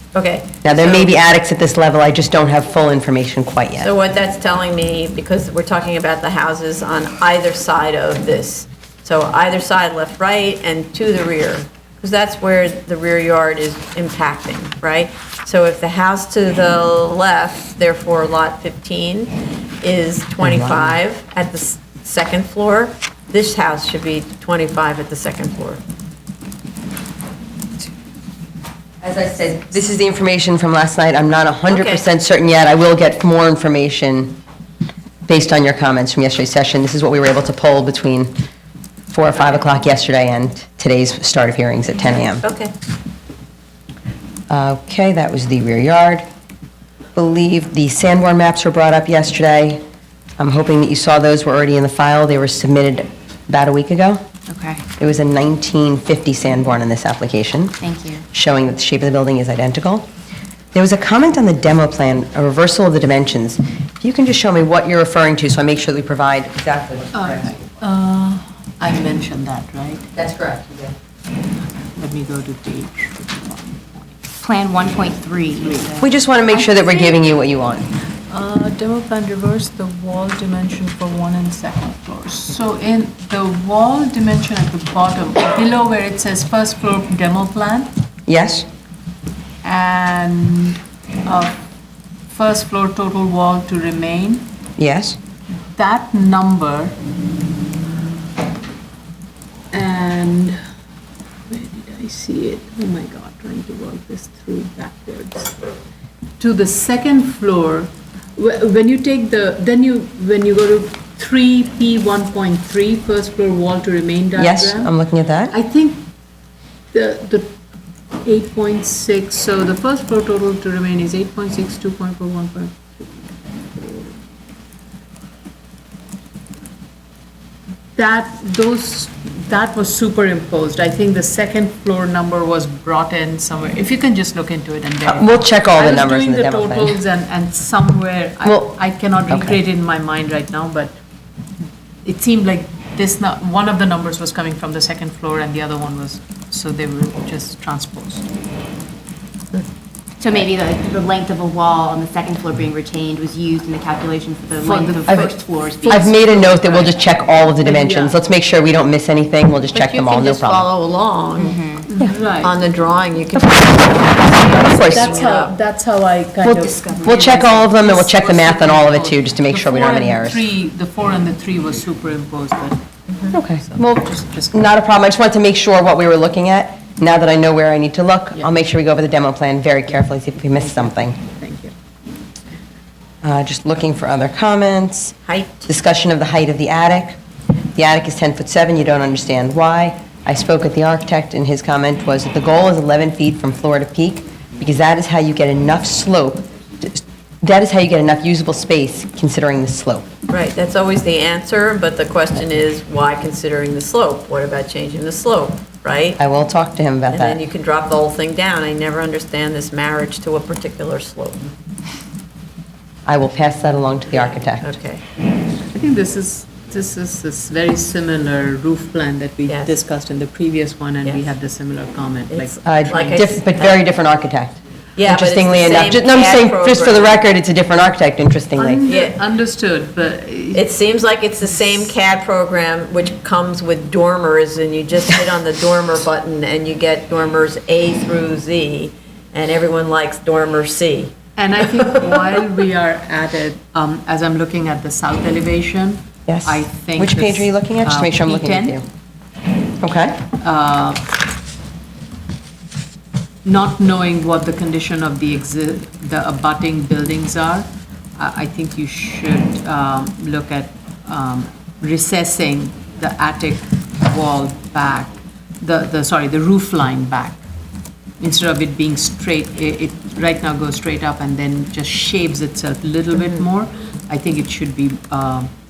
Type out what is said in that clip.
Okay. Now, there may so- be attics at this level, I just don't have full information quite yet. So what that's telling me, because we're talking about the houses on either side of this, so either side, left, right, and to the rear, because that's where the rear yard is impacting, right? So if the house to the left, therefore lot 15, is Uh-huh. 25 at the s- second floor, this house should be 25 at the second floor. As I said, this is the information from last night. I'm not 100% Okay. certain yet. I will get more information based on your comments from yesterday's session. This is what we were able to poll between 4 or 5 o'clock yesterday and today's start of hearings at 10 a.m. Okay. Okay, that was the rear yard. Believe the Sanborn maps were brought up yesterday. I'm hoping that you saw those were already in the file. They were submitted about a week ago. Okay, It was a 1950 Sanborn in this application thank you. showing that the shape of the building is identical. There was a comment on the demo plan, a reversal of the dimensions. If you can just show me what you're referring to, so I make sure that we provide exactly what's correct. Uh, I mentioned that, right? That's correct. you did. Let me go to page. Plan 1.3. We just want to make sure that we're giving you what you want. Uh, Demo plan reverse the wall dimension for one and second floors. So in the wall dimension at the bottom, below where it says first floor demo plan Yes? and uh, first floor total wall to remain, Yes? that number and where did I see it? Oh my God, trying to work this through backwards. To the second floor, wh- when you take the, then you, when you go to 3P 1.3, first floor wall to remain diagram. Yes, I'm looking at that. I think the, the 8.6, so the first floor total to remain is 8.6, 2.4, 1.4. That, those, that was superimposed. I think the second floor number was brought in somewhere. If you can just look into it and Uh, verify. We'll check all the numbers in the I demo was doing the plan. totals and, and somewhere, Well, I- I cannot okay. recreate it in my mind right now, but it seemed like this, nu- one of the numbers was coming from the second floor and the other one was, so they were just transposed. So maybe the, the length of a wall on the second floor being retained was used in the calculation for the length the of I've- first floors being. I've made a note that we'll just check all of the dimensions. Yeah. Let's make sure we don't miss anything. We'll just check them all, no But you can just problem. follow along Right. on the drawing, you can, Of course. That's how, that's how I kind We'll- of. We'll check all of them, and we'll check the math on all of it, too, just to make The sure we don't have four any and errors. Three, the four and the three was superimposed, but Okay, well, just- just- not a problem, I just wanted to make sure what we were looking at. Now that I know where I need to look, I'll make sure we go over the demo plan very carefully, see if we missed something. thank you. Uh, Just looking for other comments. height, Discussion of the height of the attic. The attic is 10 foot 7, you don't understand why. I spoke with the architect, and his comment was that the goal is 11 feet from floor to peak, because that is how you get enough slope, that is how you get enough usable space considering the slope. Right, that's always the answer, but the question is, why considering the slope? What about changing the slope, right? I will talk to him about And then you that. can drop the whole thing down. I never understand this marriage to a particular slope. I will pass that along to the architect. Okay, I think this is, this is this very similar roof plan that we Yes. discussed in the previous one, and we Yes. had the similar comment, like, It's- Uh, Like I diff- s- But very different architect. Yeah, but it's the Interestingly enough, same Ju- no, I'm CAD saying, just for the program. record, it's a different architect, interestingly. Under- Yeah. understood, but uh, it seems like it's the same CAD program, which comes with dormers, and you just hit on the dormer button, and you get dormers A through Z, and everyone likes dormer C. And I think while we are at it, um, as I'm looking at the south elevation, Yes. I think. uh, Which page are you looking at? Just to make sure I'm looking at at you. Okay. Not knowing what the condition of the exi, the abutting buildings are, I, I think you should, um, look at, um, recessing the attic wall back, the, the, sorry, the roof line back. Instead of it being straight, it, it right now goes straight up and then just shaves itself a little bit more. I think it should be, um,